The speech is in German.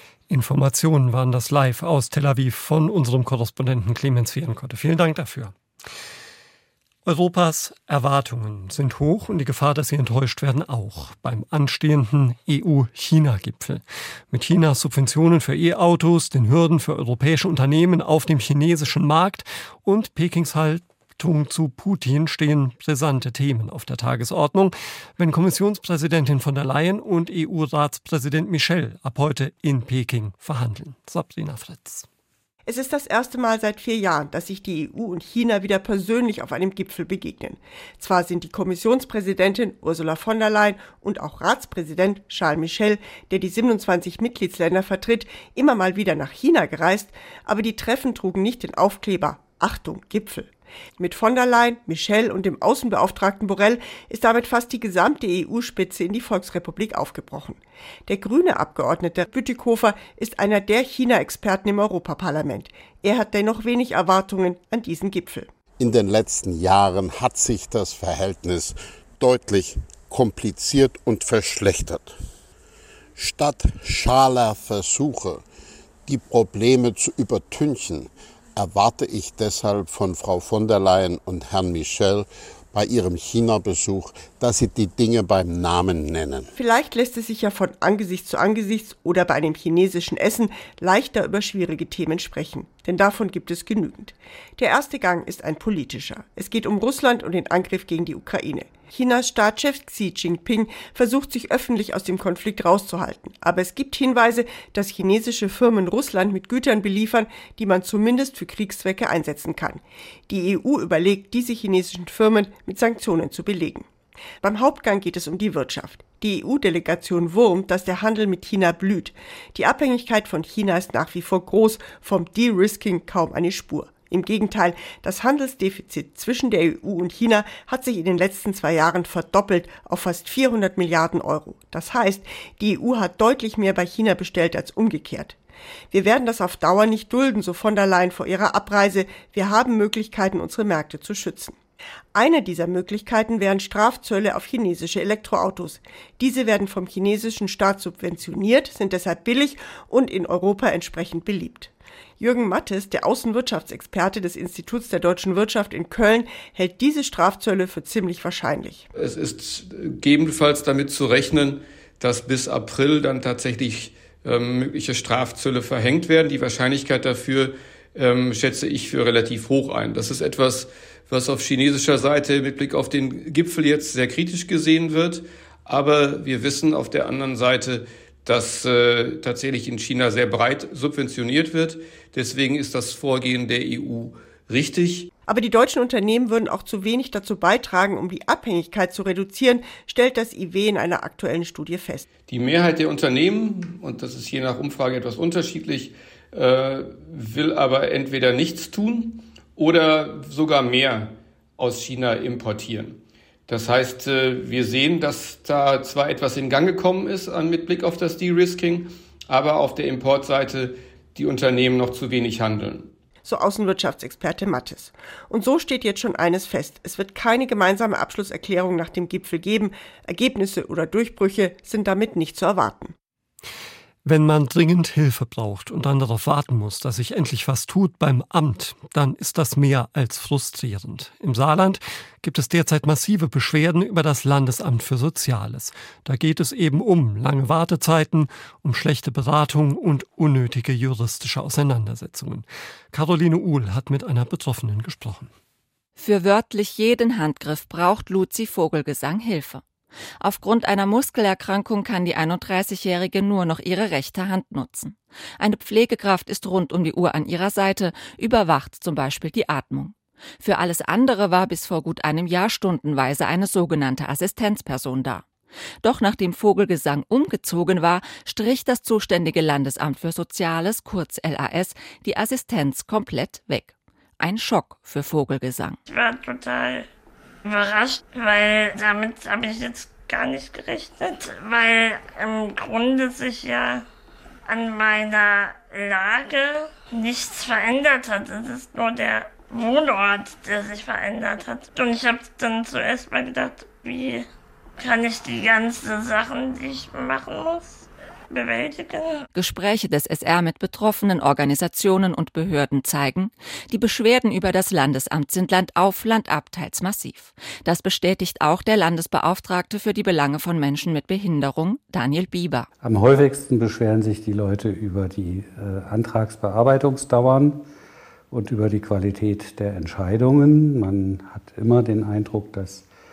Informationen waren das live aus Tel Aviv von unserem Korrespondenten Clemens Fehrenkotte. Vielen Dank dafür. Europas Erwartungen sind hoch und die Gefahr, dass sie enttäuscht werden, auch beim anstehenden EU-China-Gipfel. Mit Chinas Subventionen für E-Autos, den Hürden für europäische Unternehmen auf dem chinesischen Markt und Pekings Halt Haltung zu Putin stehen brisante Themen auf der Tagesordnung, wenn Kommissionspräsidentin von der Leyen und EU-Ratspräsident Michel ab heute in Peking verhandeln. Sabrina Fritz. Es ist das erste Mal seit vier Jahren, dass sich die EU und China wieder persönlich auf einem Gipfel begegnen. Zwar sind die Kommissionspräsidentin Ursula von der Leyen und auch Ratspräsident Charles Michel, der die 27 Mitgliedsländer vertritt, immer mal wieder nach China gereist, aber die Treffen trugen nicht den Aufkleber Achtung, Gipfel. Mit von der Leyen, Michel und dem Außenbeauftragten Borrell ist damit fast die gesamte EU-Spitze in die Volksrepublik aufgebrochen. Der grüne Abgeordnete Bütikofer ist einer der China-Experten im Europaparlament. Er hat dennoch wenig Erwartungen an diesen Gipfel. In den letzten Jahren hat sich das Verhältnis deutlich kompliziert und verschlechtert. Statt schaler Versuche, die Probleme zu übertünchen, erwarte ich deshalb von Frau von der Leyen und Herrn Michel bei ihrem China-Besuch, dass sie die Dinge beim Namen nennen. Vielleicht lässt es sich ja von Angesicht zu Angesicht oder bei einem chinesischen Essen leichter über schwierige Themen sprechen, denn davon gibt es genügend. Der erste Gang ist ein politischer. Es geht um Russland und den Angriff gegen die Ukraine. Chinas Staatschef Xi Jinping versucht sich öffentlich aus dem Konflikt rauszuhalten. Aber es gibt Hinweise, dass chinesische Firmen Russland mit Gütern beliefern, die man zumindest für Kriegszwecke einsetzen kann. Die EU überlegt, diese chinesischen Firmen mit Sanktionen zu belegen. Beim Hauptgang geht es um die Wirtschaft. Die EU-Delegation wurmt, dass der Handel mit China blüht. Die Abhängigkeit von China ist nach wie vor groß, vom De-Risking kaum eine Spur. Im Gegenteil, das Handelsdefizit zwischen der EU und China hat sich in den letzten zwei Jahren verdoppelt auf fast 400 Milliarden Euro. Das heißt, die EU hat deutlich mehr bei China bestellt als umgekehrt. Wir werden das auf Dauer nicht dulden, so von der Leyen vor ihrer Abreise. Wir haben Möglichkeiten, unsere Märkte zu schützen. Eine dieser Möglichkeiten wären Strafzölle auf chinesische Elektroautos. Diese werden vom chinesischen Staat subventioniert, sind deshalb billig und in Europa entsprechend beliebt. Jürgen Mattes, der Außenwirtschaftsexperte des Instituts der deutschen Wirtschaft in Köln, hält diese Strafzölle für ziemlich wahrscheinlich. Es ist gegebenenfalls damit zu rechnen, dass bis April dann tatsächlich ähm, mögliche Strafzölle verhängt werden. Die Wahrscheinlichkeit dafür ähm, schätze ich für relativ hoch ein. Das ist etwas, was auf chinesischer Seite mit Blick auf den Gipfel jetzt sehr kritisch gesehen wird. Aber wir wissen auf der anderen Seite, dass äh, tatsächlich in China sehr breit subventioniert wird. Deswegen ist das Vorgehen der EU richtig. Aber die deutschen Unternehmen würden auch zu wenig dazu beitragen, um die Abhängigkeit zu reduzieren, stellt das IW in einer aktuellen Studie fest. Die Mehrheit der Unternehmen, und das ist je nach Umfrage etwas unterschiedlich, äh, will aber entweder nichts tun oder sogar mehr aus China importieren. Das heißt, äh, wir sehen, dass da zwar etwas in Gang gekommen ist mit Blick auf das De-Risking, aber auf der Importseite die Unternehmen noch zu wenig handeln. So Außenwirtschaftsexperte Mattes. Und so steht jetzt schon eines fest. Es wird keine gemeinsame Abschlusserklärung nach dem Gipfel geben. Ergebnisse oder Durchbrüche sind damit nicht zu erwarten. Wenn man dringend Hilfe braucht und dann darauf warten muss, dass sich endlich was tut beim Amt, dann ist das mehr als frustrierend. Im Saarland gibt es derzeit massive Beschwerden über das Landesamt für Soziales. Da geht es eben um lange Wartezeiten, um schlechte Beratung und unnötige juristische Auseinandersetzungen. Caroline Uhl hat mit einer Betroffenen gesprochen. Für wörtlich jeden Handgriff braucht Luzi Vogelgesang Hilfe. Aufgrund einer Muskelerkrankung kann die 31-Jährige nur noch ihre rechte Hand nutzen. Eine Pflegekraft ist rund um die Uhr an ihrer Seite, überwacht zum Beispiel die Atmung. Für alles andere war bis vor gut einem Jahr stundenweise eine sogenannte Assistenzperson da. Doch nachdem Vogelgesang umgezogen war, strich das zuständige Landesamt für Soziales, kurz LAS, die Assistenz komplett weg. Ein Schock für Vogelgesang. Ich war total überrascht, weil damit habe ich jetzt gar nicht gerechnet, weil im Grunde sich ja an meiner Lage nichts verändert hat. Es ist nur der Wohnort, der sich verändert hat. Und ich habe dann zuerst mal gedacht, wie kann ich die ganzen Sachen, die ich machen muss. Gespräche des SR mit betroffenen Organisationen und Behörden zeigen, die Beschwerden über das Landesamt sind Land auf, Land ab teils massiv. Das bestätigt auch der Landesbeauftragte für die Belange von Menschen mit Behinderung, Daniel Bieber. Am häufigsten beschweren sich die Leute über die äh, Antragsbearbeitungsdauern und über die Qualität der Entscheidungen. Man hat immer den Eindruck, dass